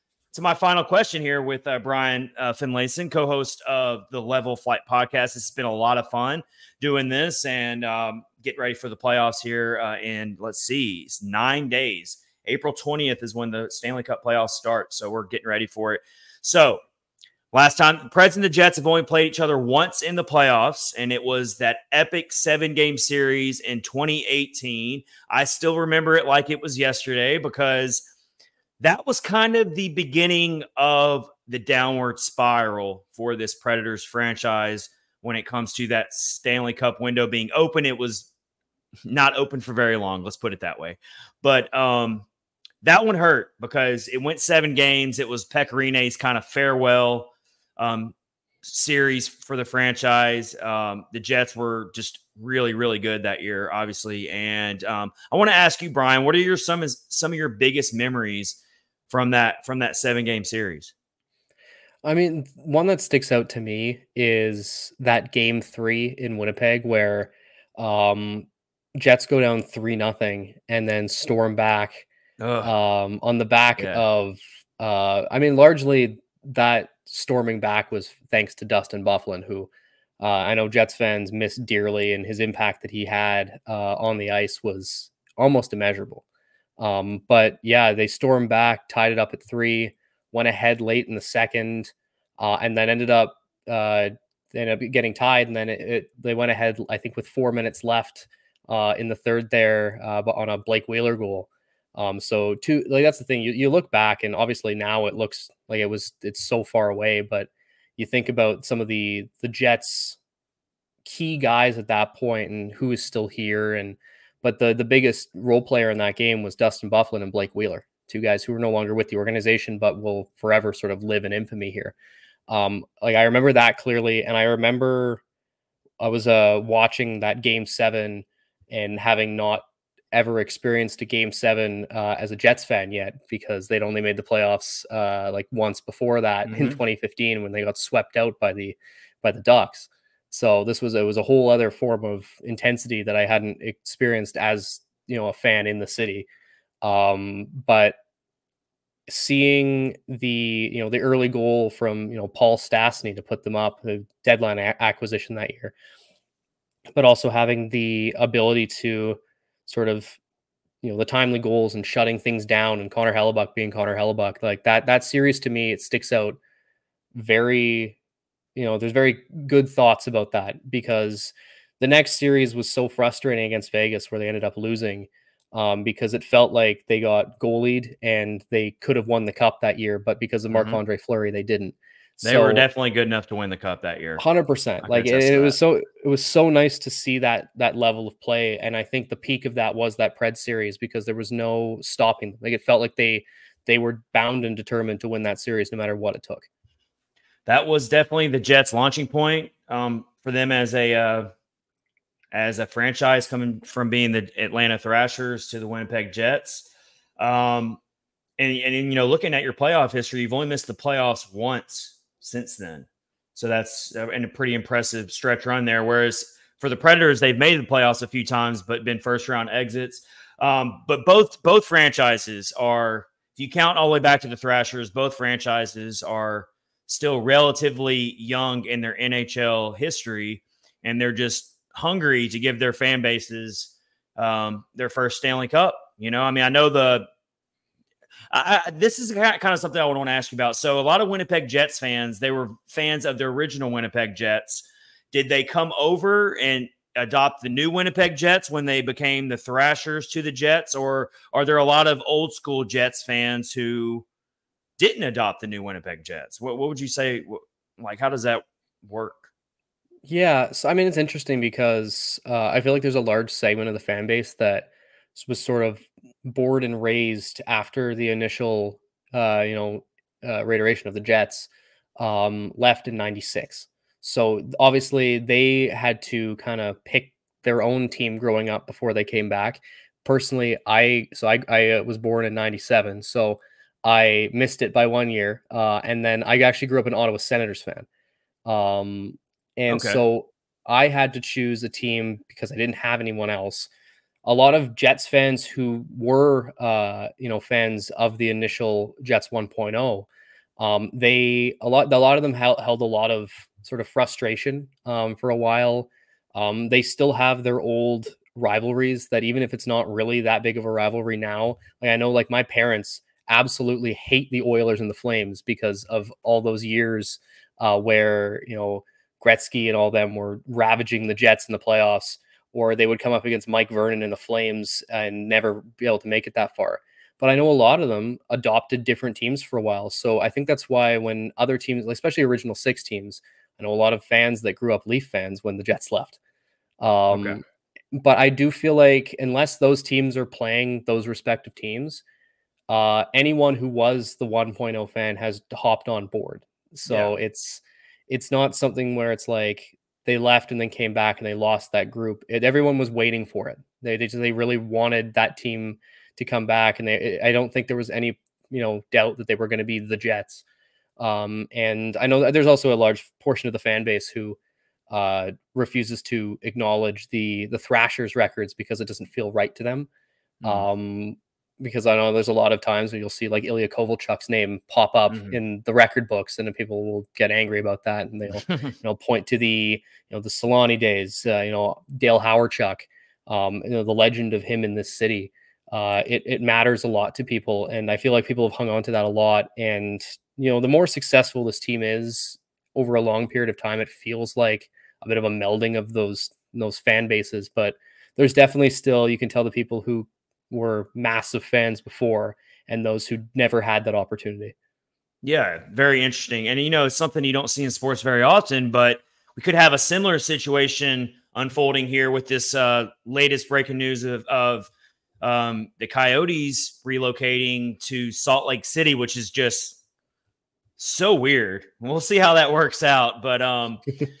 to my final question here with uh, Brian uh, Finlayson, co-host of the Level Flight podcast. It's been a lot of fun doing this and um, get ready for the playoffs here. Uh, in let's see, nine days. April twentieth is when the Stanley Cup playoffs start, so we're getting ready for it. So last time, Preds and the Jets have only played each other once in the playoffs, and it was that epic seven-game series in 2018. I still remember it like it was yesterday because that was kind of the beginning of the downward spiral for this Predators franchise when it comes to that Stanley Cup window being open. It was not open for very long, let's put it that way. But um, that one hurt because it went seven games. It was Pekka Rinne's kind of farewell um, series for the franchise. Um, the Jets were just really, really good that year, obviously. And um, I want to ask you, Brian, what are your some some of your biggest memories from that from that seven game series? I mean, one that sticks out to me is that game three in Winnipeg where um, Jets go down three nothing and then storm back um, on the back yeah. of. Uh, I mean, largely that storming back was thanks to Dustin Byfuglien, who uh, I know Jets fans miss dearly, and his impact that he had uh, on the ice was almost immeasurable. Um, but yeah, they stormed back, tied it up at three, went ahead late in the second, uh, and then ended up uh, ended up getting tied. And then it, it, they went ahead, I think, with four minutes left uh, in the third there, uh, but on a Blake Wheeler goal. Um, so two, like that's the thing. You you look back, and obviously now it looks like it was it's so far away, but you think about some of the the Jets key guys at that point and who is still here and but the the biggest role player in that game was Dustin Byfuglien and Blake Wheeler, two guys who are no longer with the organization, but will forever sort of live in infamy here. Um, like I remember that clearly, and I remember I was uh, watching that game seven and having not ever experienced a game seven uh, as a Jets fan yet because they'd only made the playoffs uh, like once before that mm-hmm. in 2015 when they got swept out by the by the Ducks. So this was it was a whole other form of intensity that I hadn't experienced as you know a fan in the city. Um, but seeing the you know the early goal from you know Paul Stastny to put them up, the deadline a- acquisition that year, but also having the ability to sort of you know the timely goals and shutting things down and Connor Hellebuyck being Connor Hellebuyck like that that series to me it sticks out very you know, there's very good thoughts about that because the next series was so frustrating against Vegas where they ended up losing um, because it felt like they got goalied and they could have won the cup that year, but because of Marc mm-hmm. Andre Fleury, they didn't. They so, were definitely good enough to win the cup that year. Hundred percent. Like it, it was so it was so nice to see that that level of play, and I think the peak of that was that Pred series because there was no stopping. Like it felt like they they were bound and determined to win that series no matter what it took that was definitely the Jets' launching point um, for them as a uh, as a franchise coming from being the Atlanta Thrashers to the Winnipeg Jets. Um, and, and you know, looking at your playoff history, you've only missed the playoffs once since then. So that's in a pretty impressive stretch run there. Whereas for the Predators, they've made the playoffs a few times, but been first round exits. Um, but both both franchises are, if you count all the way back to the Thrashers, both franchises are still relatively young in their NHL history, and they're just hungry to give their fan bases um, their first Stanley Cup. You know, I mean, I know the. I, this is kind of something I would want to ask you about. So, a lot of Winnipeg Jets fans, they were fans of the original Winnipeg Jets. Did they come over and adopt the new Winnipeg Jets when they became the Thrashers to the Jets, or are there a lot of old school Jets fans who didn't adopt the new Winnipeg Jets? What, what would you say? Like, how does that work? Yeah, so I mean, it's interesting because uh, I feel like there's a large segment of the fan base that was sort of bored and raised after the initial, uh, you know, uh, reiteration of the Jets um, left in '96. So obviously they had to kind of pick their own team growing up before they came back. Personally, I so I, I uh, was born in '97, so I missed it by one year, uh, and then I actually grew up an Ottawa Senators fan. Um, and Okay. so I had to choose a team because I didn't have anyone else. A lot of Jets fans who were, uh, you know, fans of the initial Jets 1.0, um, they a lot, a lot of them held, held a lot of sort of frustration um, for a while. Um, they still have their old rivalries that even if it's not really that big of a rivalry now, like I know, like my parents absolutely hate the Oilers and the Flames because of all those years uh, where you know Gretzky and all them were ravaging the Jets in the playoffs, or they would come up against Mike Vernon and the Flames and never be able to make it that far. But I know a lot of them adopted different teams for a while. So I think that's why when other teams, especially original six teams, I know a lot of fans that grew up Leaf fans when the Jets left. Um, okay. But I do feel like unless those teams are playing those respective teams, uh, anyone who was the 1.0 fan has hopped on board. So yeah. it's it's not something where it's like they left and then came back and they lost that group. It, everyone was waiting for it. They they, just, they really wanted that team to come back, and they I don't think there was any you know doubt that they were going to be the Jets. Um, and I know there's also a large portion of the fan base who uh, refuses to acknowledge the the Thrashers records because it doesn't feel right to them. Mm. Um, because I know there's a lot of times where you'll see like Ilya Kovalchuk's name pop up mm-hmm. in the record books, and then people will get angry about that, and they'll you know point to the you know the Selanne days, uh, you know Dale Hawerchuk, um, you know the legend of him in this city. Uh, it it matters a lot to people, and I feel like people have hung on to that a lot. And you know, the more successful this team is over a long period of time, it feels like a bit of a melding of those those fan bases. But there's definitely still you can tell the people who were massive fans before and those who never had that opportunity. Yeah, very interesting. And you know, it's something you don't see in sports very often, but we could have a similar situation unfolding here with this uh, latest breaking news of, of um, the Coyotes relocating to Salt Lake City, which is just so weird. We'll see how that works out, but um,